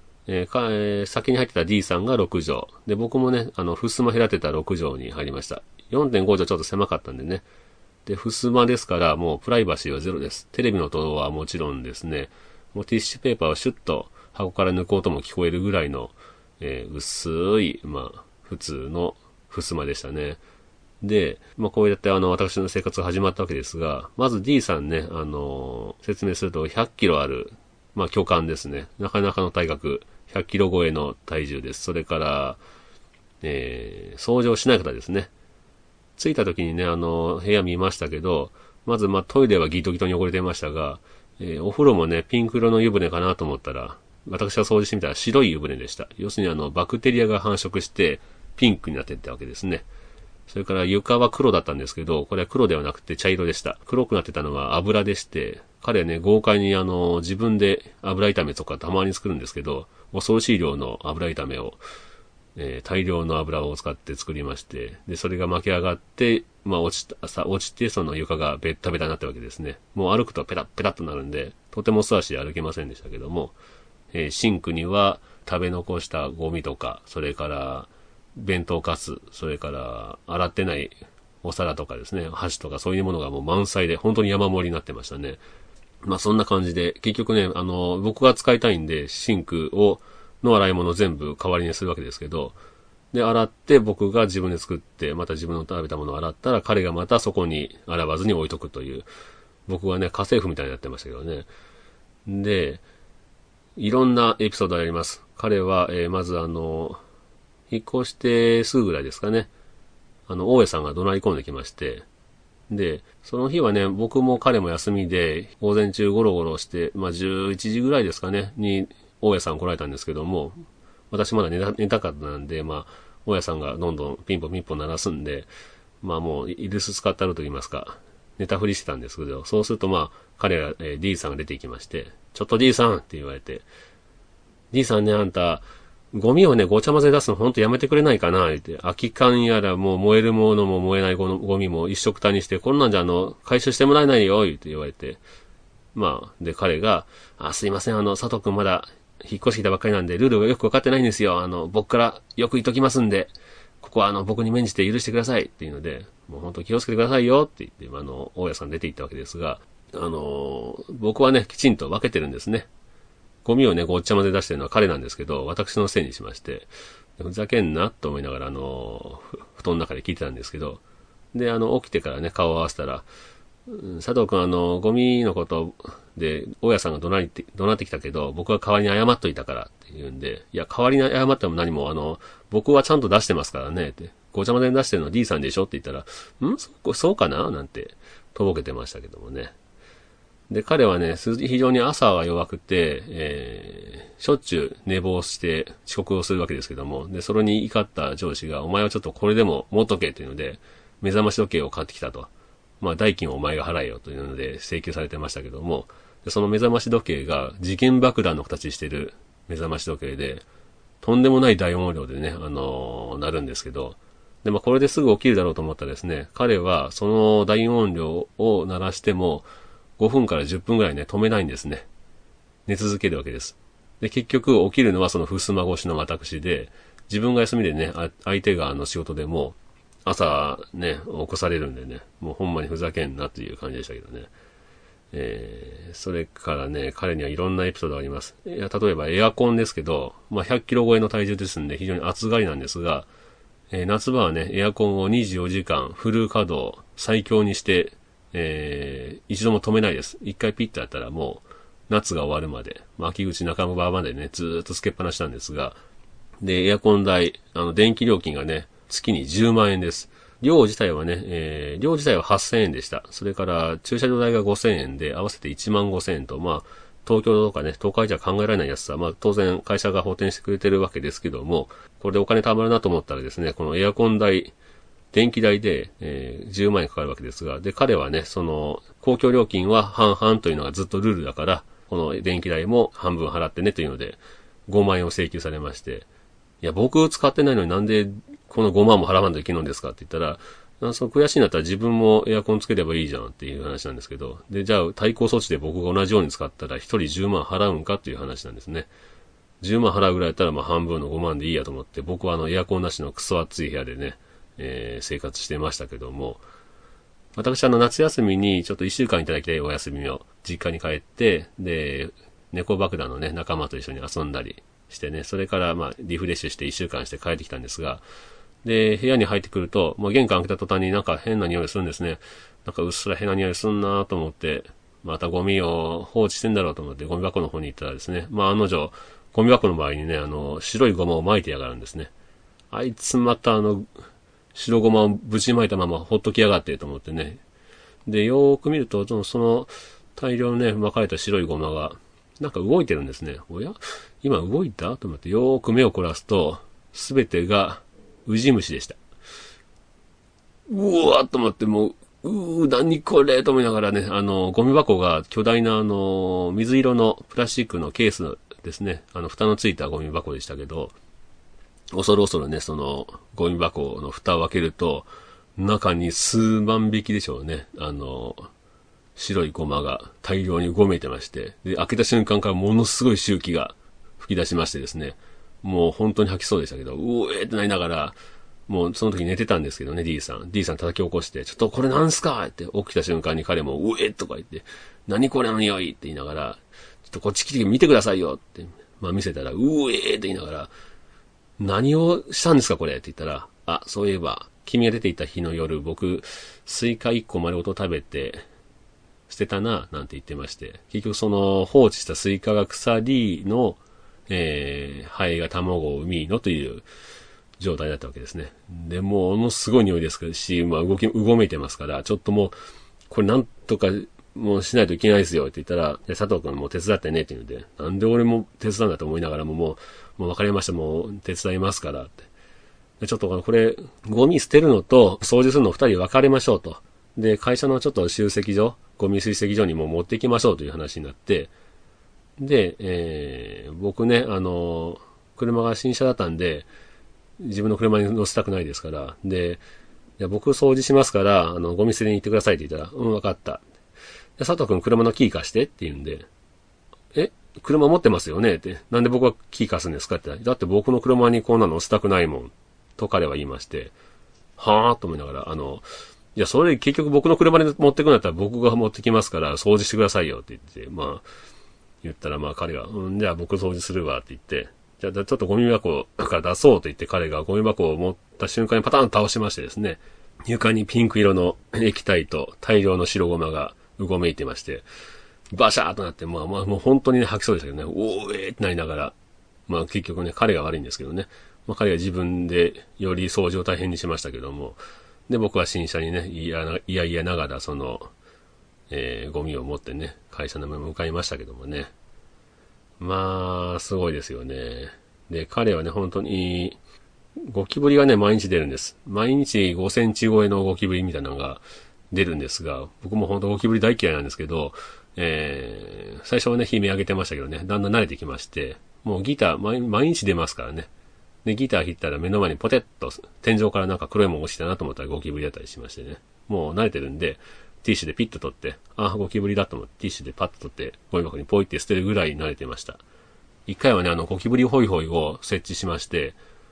えーかえー先に入ってた D さんが6畳。で、僕もね、あの、襖隔てた6畳に入りました。4.5畳ちょっと狭かったんでね。で、襖ですから、もうプライバシーはゼロです。テレビの音はもちろんですね、もうティッシュペーパーをシュッと箱から抜こうとも聞こえるぐらいの、えー薄い、まあ、普通の襖でしたね。で、まあ、こうやってあの、私の生活が始まったわけですが、まず D さんね、あのー説明すると100キロある、まあ、巨漢ですね。なかなかの体格、100キロ超えの体重です。それから、えー、掃除をしない方ですね。着いた時にね、あの、部屋見ましたけど、まず、まあ、トイレはギトギトに汚れてましたが、えーお風呂もね、ピンク色の湯船かなと思ったら、私が掃除してみたら白い湯船でした。要するに、あの、バクテリアが繁殖して、ピンクになってったわけですね。それから床は黒だったんですけど、これは黒ではなくて茶色でした。黒くなってたのは油でして、彼はね、豪快にあの、自分で油炒めとかたまに作るんですけど、恐ろしい量の油炒めを、えー大量の油を使って作りまして、で、それが巻き上がって、まあ落ちた、さ落ちてその床がベッタベタになったわけですね。もう歩くとペラッペラッとなるんで、とても素足で歩けませんでしたけども、えーシンクには食べ残したゴミとか、それから弁当カス、それから洗ってないお皿とかですね、箸とかそういうものがもう満載で、本当に山盛りになってましたね。まあそんな感じで、結局ね、あの、僕が使いたいんで、シンクを、の洗い物全部代わりにするわけですけど、で、洗って僕が自分で作って、また自分の食べたものを洗ったら、彼がまたそこに洗わずに置いとくという、僕はね、家政婦みたいになってましたけどね。で、いろんなエピソードがあります。彼は、えーまずあの、引っ越してすぐぐらいですかね。あの、大江さんが怒鳴り込んできまして、で、その日はね、僕も彼も休みで、午前中ゴロゴロして、まあ、11時ぐらいですかね、に、大家さん来られたんですけども、私まだ寝た寝たかったんで、まあ、大家さんがどんどんピンポンピンポン鳴らすんで、まあもう、イルス使ったると言いますか、寝たふりしてたんですけど、そうするとまあ、彼ら、えー D さんが出てきまして、ちょっと D さんって言われて、D さんね、あんた、ゴミをね、ごちゃ混ぜに出すのほんとやめてくれないかな、言って。空き缶やら、もう燃えるものも燃えないゴのゴミも一色単にして、こんなんじゃあの、回収してもらえないよ、言って言われて。まあ、で、彼が、あ、すいません、あの、佐藤くんまだ、引っ越してきたばっかりなんで、ルールがよくわかってないんですよ。あの、僕からよく言っときますんで、ここはあの、僕に免じて許してくださいっていうので、もう本当気をつけてくださいよって言って、あの、大家さん出て行ったわけですが、あの、僕はね、きちんと分けてるんですね。ゴミをね、ごっちゃまで出してるのは彼なんですけど、私のせいにしまして、ふざけんなと思いながら、あの、ふ布団の中で聞いてたんですけど、で、あの、起きてからね、顔を合わせたら、うん佐藤くん、あの、ゴミのことで、大家さんが怒鳴りて、怒鳴ってきたけど、僕は代わりに謝っといたからって言うんで、いや、代わりに謝っても何も、あの、僕はちゃんと出してますからね、って。ごちゃ混ぜに出してるの D さんでしょって言ったら、んそそうかななんて、とぼけてましたけどもね。で、彼はね、す非常に朝は弱くて、えー、しょっちゅう寝坊して遅刻をするわけですけども、で、それに怒った上司が、お前はちょっとこれでも持っとけというので、目覚まし時計を買ってきたと。まあ、代金をお前が払えよというので請求されてましたけども、でその目覚まし時計が事件爆弾の形してる目覚まし時計で、とんでもない大音量でね、あのーなるんですけど、で、まあ、これですぐ起きるだろうと思ったらですね、彼はその大音量を鳴らしても、5分から10分ぐらいね、止めないんですね。寝続けるわけです。で、結局起きるのはその襖越しの私で、自分が休みでね、あ相手があの仕事でも、朝ね、起こされるんでね、もうほんまにふざけんなという感じでしたけどね。えー、それからね、彼にはいろんなエピソードがあります。いや例えばエアコンですけど、まあ、100キロ超えの体重ですんで非常に暑がりなんですが、えー夏場はね、エアコンを24時間フル稼働、最強にして、えー一度も止めないです。一回ピッとやったらもう、夏が終わるまで、まあ、秋口中村までね、ずーっとつけっぱなしなんですが、で、エアコン代、あの、電気料金がね、月に10万円です。量自体はね、えー量自体は8000円でした。それから、駐車場代が5000円で、合わせて1万5000円と、まあ、東京とかね、東海じゃ考えられないやつさ、まあ、当然会社が補填してくれてるわけですけども、これでお金貯まるなと思ったらですね、このエアコン代、電気代で、えー10万円かかるわけですが、で、彼はね、その、公共料金は半々というのがずっとルールだから、この電気代も半分払ってねというので、5万円を請求されまして、いや、僕使ってないのになんでこの5万も払わんといけないんですかって言ったら、あその悔しいんだったら自分もエアコンつければいいじゃんっていう話なんですけど、で、じゃあ対抗措置で僕が同じように使ったら1人10万払うんかっていう話なんですね。10万払うぐらいだったらまあ半分の5万でいいやと思って、僕はあのエアコンなしのクソ暑い部屋でね、えー生活してましたけども、私あの夏休みにちょっと1週間いただきたいお休みを実家に帰って、で、猫爆弾のね、仲間と一緒に遊んだりしてね、それからまあリフレッシュして1週間して帰ってきたんですが、で、部屋に入ってくると、まあ、玄関開けた途端になんか変な匂いするんですね。なんかうっすら変な匂いすんなと思って、またゴミを放置してんだろうと思ってゴミ箱の方に行ったらですね、まあ案の定、ゴミ箱の周りにね、あの、白いゴマを撒いてやがるんですね。あいつまたあの、白ゴマをぶちまいたままほっときやがってと思ってね。で、よーく見ると、そのその大量のね、巻かれた白いゴマが、なんか動いてるんですね。おや今動いたと思って、よーく目を凝らすと、すべてが、ウジ虫でした。うわーと思って、もう、うー、何これと思いながらね、あの、ゴミ箱が巨大な、あの、水色のプラスチックのケースですね。あの、蓋のついたゴミ箱でしたけど、恐る恐るね、その、ゴミ箱の蓋を開けると、中に数万匹でしょうね。あの、白いゴマが大量にうごめいてまして、で、開けた瞬間からものすごい周期が吹き出しましてですね、もう本当に吐きそうでしたけど、うおえーってなりながら、もうその時寝てたんですけどね、D さん。D さん叩き起こして、ちょっとこれなんすかって起きた瞬間に彼も、うえーとか言って、何これの匂いって言いながら、ちょっとこっち来て見てくださいよって、まあ見せたら、うえーって言いながら、何をしたんですかこれって言ったら、あ、そういえば、君が出ていた日の夜、僕、スイカ1個丸ごと食べて、捨てたな、なんて言ってまして、結局その放置したスイカが腐りの、えー、ハエが卵を産みのという状態だったわけですね。で、もう、ものすごい匂いですし、まあ動き、うごめいてますから、ちょっともう、これなんとか、もうしないといけないですよって言ったら、で佐藤君もう手伝ってねって言うんで、なんで俺も手伝うんだと思いながらも、もう、もう分かりました、もう手伝いますからって。でちょっとこれ、ゴミ捨てるのと掃除するの二人で分かれましょうと。で、会社のちょっと集積所、ゴミ集積所にもう持ってきましょうという話になって、で、えー僕ね、あの、車が新車だったんで、自分の車に乗せたくないですから、で、いや僕掃除しますから、あの、ゴミ捨てに行ってくださいって言ったら、うん、わかった。で佐藤くん車のキー貸してって言うんで、え、車持ってますよねって、なんで僕はキー貸すんですかって言ったらだって僕の車にこんなの乗せたくないもん、と彼は言いまして、はぁと思いながら、あの、いや、それ結局僕の車に持ってくんだったら僕が持ってきますから、掃除してくださいよって言って、まあ、言ったら、まあ彼が、うん、じゃあ僕掃除するわって言って、じゃあちょっとゴミ箱から出そうと言って彼がゴミ箱を持った瞬間にパターン倒しましてですね、床にピンク色の液体と大量の白ゴマがうごめいてまして、バシャーとなって、まあまあもう本当にね吐きそうでしたけどね、おーえーってなりながら、まあ結局ね、彼が悪いんですけどね、まあ彼が自分でより掃除を大変にしましたけども、で僕は新車にね、いやないやいやながらその、えーゴミを持ってね、会社の前に向かいましたけどもね。まあ、すごいですよね。で、彼はね、本当に、ゴキブリがね、毎日出るんです。毎日5センチ超えのゴキブリみたいなのが出るんですが、僕も本当ゴキブリ大嫌いなんですけど、えー、最初はね、悲鳴上げてましたけどね、だんだん慣れてきまして、もうギター毎、毎日出ますからね。で、ギター弾いたら目の前にポテッと、天井からなんか黒いもん落ちたなと思ったらゴキブリだったりしましてね。もう慣れてるんで、ティッシュでピッと取って、あ、ゴキブリだと思ってティッシュでパッと取って、ゴミ箱にポイって捨てるぐらい慣れてました。一回はね、あの、ゴキブリホイホイを設置しまして、